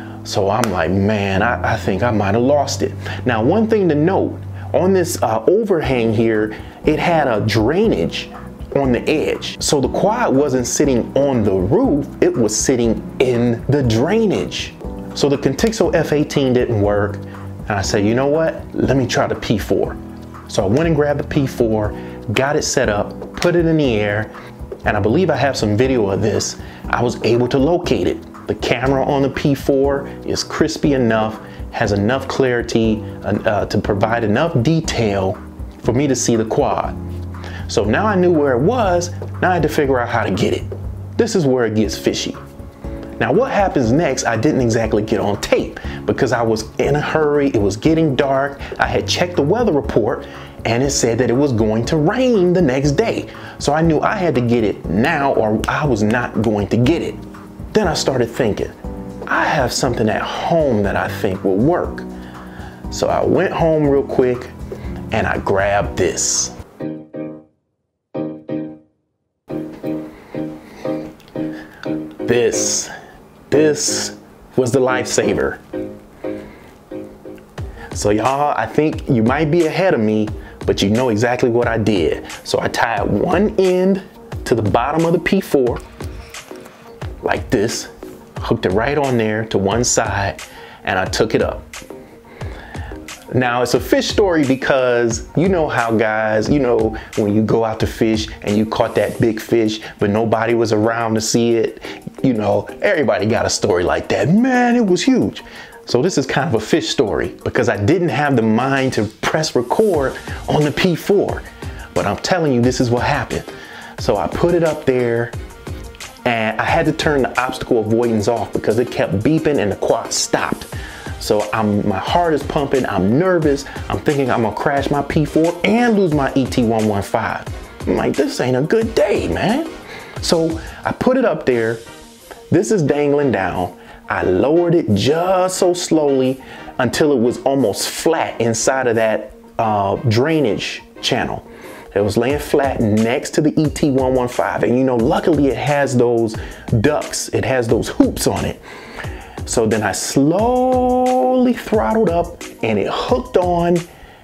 So I'm like, man, I, I think I might have lost it. Now, one thing to note, on this uh, overhang here, it had a drainage on the edge. So the quad wasn't sitting on the roof, it was sitting in the drainage. So the Contixo F18 didn't work. And I said, you know what? Let me try the P4. So I went and grabbed the P4, got it set up, put it in the air, and I believe I have some video of this. I was able to locate it. The camera on the P4 is crispy enough, has enough clarity uh, to provide enough detail for me to see the quad. So now I knew where it was, now I had to figure out how to get it. This is where it gets fishy. Now what happens next, I didn't exactly get on tape because I was in a hurry, it was getting dark, I had checked the weather report and it said that it was going to rain the next day. So I knew I had to get it now or I was not going to get it. Then I started thinking, I have something at home that I think will work. So I went home real quick and I grabbed this. This, this was the lifesaver. So y'all, I think you might be ahead of me, but you know exactly what I did. So I tied one end to the bottom of the P4, like this, hooked it right on there to one side, and I took it up. Now it's a fish story because you know how guys, you know, when you go out to fish and you caught that big fish, but nobody was around to see it, you know, everybody got a story like that. Man, it was huge. So this is kind of a fish story because I didn't have the mind to press record on the P4. But I'm telling you, this is what happened. So I put it up there and I had to turn the obstacle avoidance off because it kept beeping and the quad stopped. So I'm, my heart is pumping, I'm nervous, I'm thinking I'm gonna crash my P4 and lose my ET115. I'm like, this ain't a good day, man. So I put it up there. This is dangling down. I lowered it just so slowly until it was almost flat inside of that uh, drainage channel. It was laying flat next to the ET115. And you know, luckily it has those ducts, it has those hoops on it. So then I slowly throttled up and it hooked on